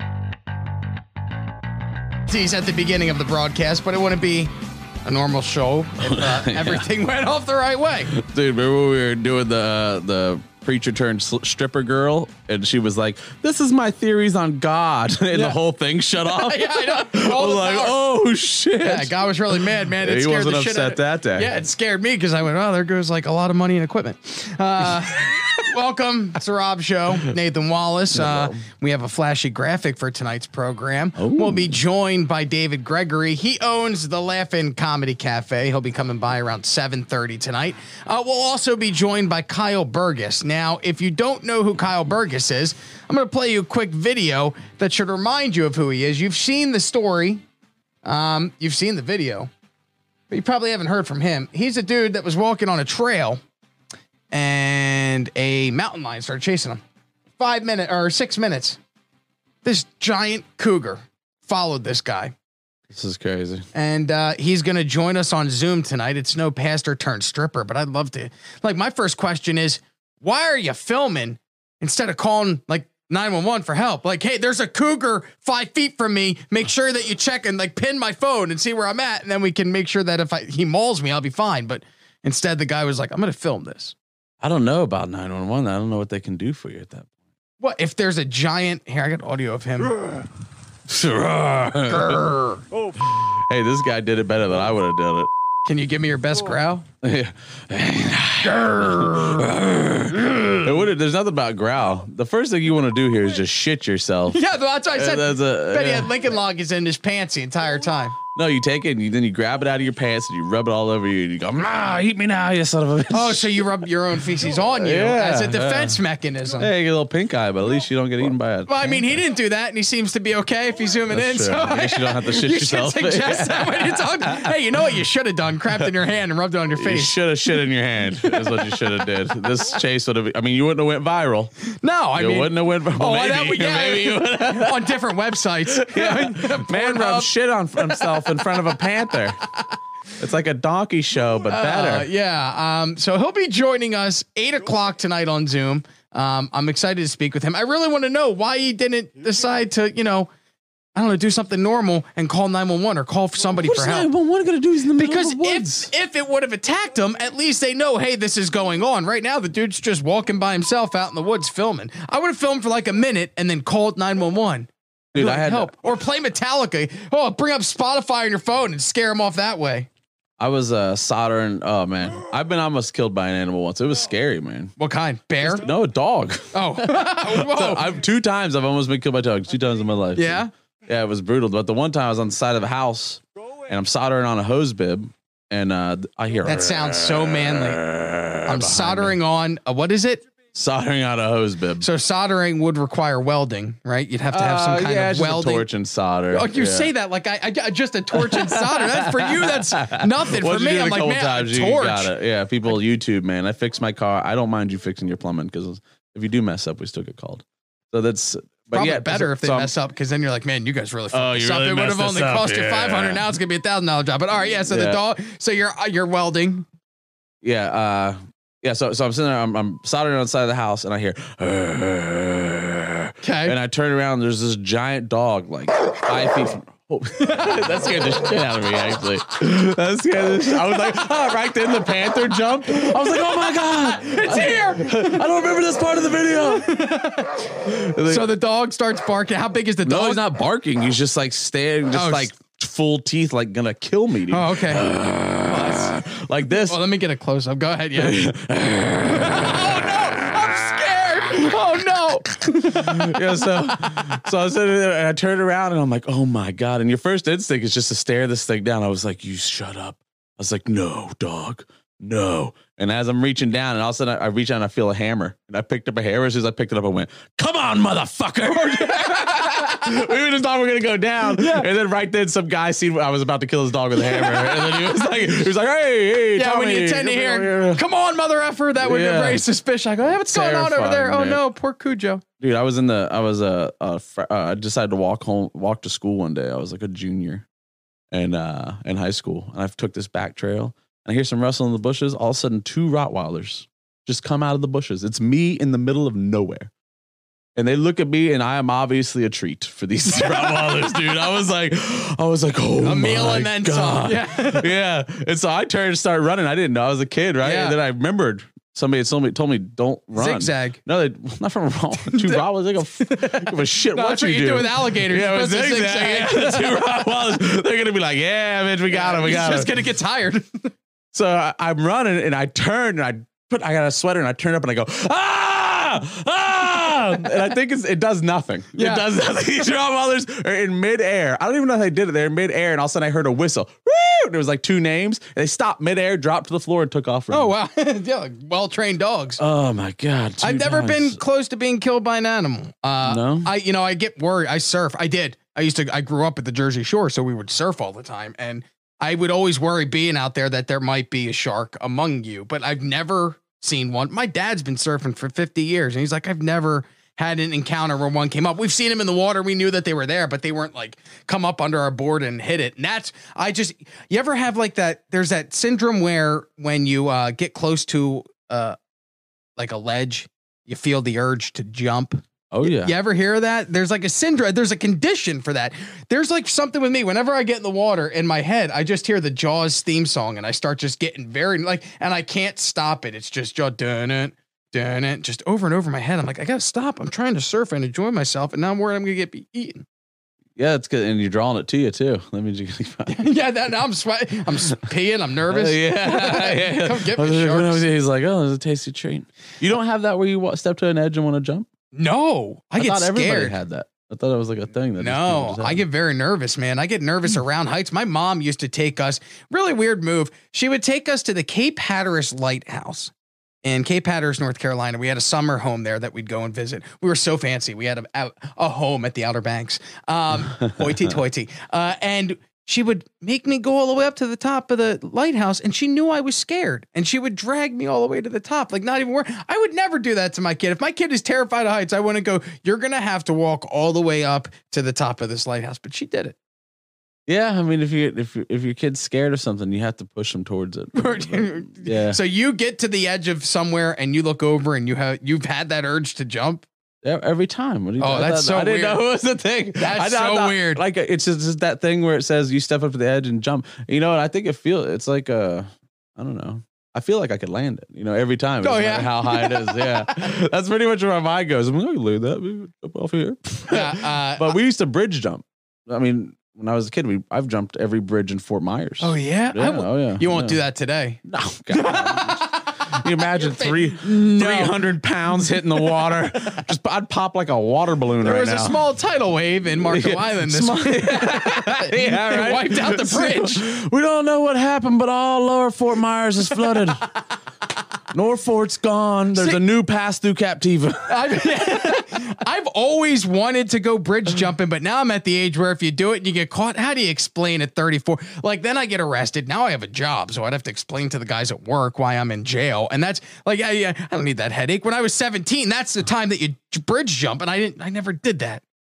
at the beginning of the broadcast, but it wouldn't be a normal show if uh, everything went off the right way. Dude, remember when we were doing the uh, the preacher turned sl- stripper girl, and she was like, "This is my theories on God," and Yeah. the whole thing shut off. yeah, I know. I All was the like, power. "Oh shit!" Yeah, guy was really mad, man. It He scared wasn't the shit upset out of- that day. Yeah, it scared me because I went, oh, there goes like a lot of money and equipment. Uh, welcome. It's the Rob Show. Nathan Wallace. Uh, we have a flashy graphic for tonight's program. We'll be joined by David Gregory. He owns the Laugh-In Comedy Cafe. He'll be coming by around 7.30 tonight. Uh, we'll also be joined by Kyle Burgess. Now, if you don't know who Kyle Burgess is, I'm going to play you a quick video that should remind you of who he is. You've seen the story. Um, you've seen the video, but you probably haven't heard from him. He's a dude that was walking on a trail and a mountain lion started chasing him. Five minutes or six minutes. This giant cougar followed this guy. This is crazy. And uh, he's going to join us on Zoom tonight. It's no pastor turned stripper, but I'd love to. Like, my first question is why are you filming instead of calling like 911 for help? Like, hey, there's a cougar five feet from me. Make sure that you check and like pin my phone and see where I'm at. And then we can make sure that if I, he mauls me, I'll be fine. But instead, the guy was like, I'm going to film this. I don't know about nine one one. I don't know what they can do for you at that. What if there's a giant? Here, I got audio of him. point. Grr. hey, this guy did it better than I would have done it. Can you give me your best growl? Yeah. it would there's nothing about growl. The first thing you want to do here is just shit yourself. Yeah, that's what I said. that's a- Bet he Uh, yeah. had Lincoln Loggins in his pants the entire time. No, you take it and you, then you grab it out of your pants and you rub it all over you and you go, "Ma, Ah, eat me now, you son of a bitch." Oh, so you rub your own feces on you Yeah, as a yeah. defense mechanism. Hey, you get a little pink eye, but at least you don't get eaten by it. Well, I mean, he didn't do that, and he seems to be okay if he's zooming in. true. So I guess you don't have to shit you yourself. Should suggest that when you talk. Hey, you know what you should have done? Crapped in your hand and rubbed it on your You face. should have shit in your hand. Is what you should have did. This chase would have. I mean, you wouldn't have went viral. No, I You mean, wouldn't have went viral. oh, maybe, that would- yeah, maybe you would have. on different websites. Man rubbed shit on himself in front of a panther. It's like a donkey show, but Uh, better. yeah. Um, so he'll be joining us eight o'clock tonight on Zoom. Um, I'm excited to speak with him. I really want to know why he didn't decide to, you know, I don't know, do something normal and call 911 or call for somebody for help. one gonna do is in the middle Because if if it would have attacked him, at least they know, hey, this is going on. Right now, the dude's just walking by himself out in the woods filming. I would have filmed for like a minute and then called 911. dude, Like, I had help or play Metallica. Oh, bring up Spotify on your phone and scare him off that way. I was uh, soldering. Oh man, I've been almost killed by an animal once. It was scary, man. What kind? Bear? No, a dog. Oh, Whoa. I've two times I've almost been killed by dogs. Two times in my life. Yeah? Yeah, it was brutal. But the one time I was on the side of a house and I'm soldering on a hose bib and uh I hear That sounds so manly. I'm soldering on a, what is it? soldering on a hose bib. So soldering would require welding, right? You'd have to have some Uh, kind yeah, of just a welding. torch and solder. Oh, you Yeah. say that like I, I I- just a torch and solder. That's for you. That's nothing Once for you do me. it I'm a like couple man, times, a you torch. got it. Yeah, people YouTube, man. I fixed my car. I don't mind you fixing your plumbing because if you do mess up, we still get called. So that's but Probably yeah, better if they so I'm- mess up because then you're like, man, you guys really fucked Oh, this you up. really it would have messed only this up, cost you yeah. 500. Now it's gonna be a thousand dollar job. But all right, yeah. So the Yeah. dog. So you're uh, you're welding. yeah, uh, yeah. So so I'm sitting there, I'm, I'm soldering on the side of the house, and I hear, Okay. and I turn around. There's this giant dog, like five feet. From, oh, that scared the shit out of me. Actually, that scared the shit. I was like, oh, right then the panther jumped. I was like, oh my god, it's here. I don't remember this part of the video. so the dog starts barking. How big is the No, dog? he's not barking. He's just like staring, just Oh, like full teeth, like gonna kill me. dude. Uh, Oh, okay. Well, that's- Like this. Well, let me get a close up. Go ahead. Yeah. oh no! I'm scared. Oh no! yeah, so so I was sitting there and I turned around and I'm like, oh my god! And your first instinct is just to stare this thing down. I was like, you shut up. I was like, no, dog, no. And as I'm reaching down, and all of a sudden I, I reach out and I feel a hammer, and I picked up a hammer. As soon as I picked it up, I went, come on, motherfucker! we just thought we were gonna go Oh, down, and then right then some guy seen I was about to kill his dog with a hammer, and then he was like, he was like, hey, hey, Yeah, when Tommy, you tend to come over hear, here." come on, mother effer, that would Yeah. raise suspicion. I go, hey, what's going on over Terrifying, there? Oh man. no, poor Cujo. dude, I was in the, I was a, a fr- uh, I decided to walk home, walk to school one day. I was like a junior, and uh, in high school, and I took this back trail, and I hear some rustling in the bushes. All of a sudden, two Rottweilers just come out of the bushes. It's me in the middle of nowhere. And they look at me, and I am obviously a treat for these Rottweilers, dude. I was like, I was like, oh, A meal my and then God some. Yeah. yeah. And so I turned and started running. I didn't know. I was a kid, right? Yeah. And then I remembered somebody had told me, told me don't run. Zigzag. No, they, not from wrong. Two Rottweilers. They go, f- give a shit No, what that's you, what you do with alligators. Yeah, You're with supposed to zigzag. zigzag. Two Rottweilers. They're going to be like, yeah, bitch, we got him. We He's got him. just gonna get tired. So I, I'm running and I turn and I put I got a sweater and I turn up and I go ah ah and I think it's, it does nothing. Yeah. It does nothing. These Rottweilers are in midair. I don't even know how they did it. They're in midair and all of a sudden I heard a whistle. Woo! There was like two names and they stopped midair, dropped to the floor, and took off. Running. oh wow, yeah, like well trained dogs. Oh my god! I've two never dogs. been close to being killed by an animal. Uh, No? I you know I get worried. I surf. I did. I used to. I grew up at the Jersey Shore, so we would surf all the time, and I would always worry being out there that there might be a shark among you. But I've never seen one. My dad's been surfing for fifty years, and he's like, I've never had an encounter where one came up. We've seen them in the water. We knew that they were there, but they weren't like come up under our board and hit it. And that's I just you ever have like that? There's that syndrome where when you uh, get close to uh, like a ledge, you feel the urge to jump. Oh yeah. You ever hear of that? There's like a syndrome. There's a condition for that. There's like something with me. Whenever I get in the water in my head, I just hear the Jaws theme song and I start just getting very like, and I can't stop it. It's just Jaws, dun it, dun it, just over and over in my head. I'm like, I gotta stop. I'm trying to surf and enjoy myself, and now I'm worried I'm gonna get be eaten. Yeah, it's good, and you're drawing it to you too. That means you're gonna be fine. yeah, that, now I'm sweating. I'm s- peeing. I'm nervous. Uh, yeah, yeah. Come get I was me, like, when I was- sharks. He's like, oh, there's a tasty treat. You don't have that where you wa- step to an edge and want to jump. No, I, get thought everybody scared. had that. I thought it was like a thing. That just people No, just had. I get very nervous, man. I get nervous around heights. My mom used to take us, really weird move. She would take us to the Cape Hatteras Lighthouse in Cape Hatteras, North Carolina. We had a summer home there that we'd go and visit. We were so fancy. We had a, a, a home at the Outer Banks, um, hoity toity. Uh, and she would make me go all the way up to the top of the lighthouse, and she knew I was scared, and she would drag me all the way to the top, like not even where I would never do that to my kid. If my kid is terrified of heights, I wouldn't go. You're gonna have to walk all the way up to the top of this lighthouse, but she did it. Yeah, I mean, if you if you- if your kid's scared of something, you have to push them towards it. yeah, So you get to the edge of somewhere, and you look over, and you have you've had that urge to jump. E- every time. What do you Oh, I that's thought- so I didn't weird. know it was a thing. That's I thought- I so thought- weird. Like it's just, just that thing where it says you step up to the edge and jump. You know, and I think it feel it's like a I don't know. I feel like I could land it. You know, every time. It Oh, doesn't yeah. matter How high it is. Yeah, that's pretty much where my mind goes. I'm gonna land that. Maybe Jump off here. Yeah, uh, but we used to bridge jump. I mean, when I was a kid, we I've jumped every bridge in Fort Myers. oh yeah, I Yeah, w- oh yeah. you won't do yeah. that today. No, God. Can you imagine three No. three hundred pounds hitting the water? Just I'd pop like a water balloon There right was now. a small tidal wave in Marco Yeah. Island this Small- morning. yeah, They right. wiped out the So, bridge. we don't know what happened, but all lower Fort Myers is flooded. Norfort's gone. There's See- a new pass through Captiva. I've, I've always wanted to go Mm-hmm. bridge jumping, but now I'm at the age where if you do it and you get caught, how do you explain at 34? Like, then I get arrested. Now I have a job, so I'd have to explain to the guys at work why I'm in jail. And that's like, I, I don't need that headache. When I was 17, that's the time that you j- bridge jump, and I didn't, I never did that.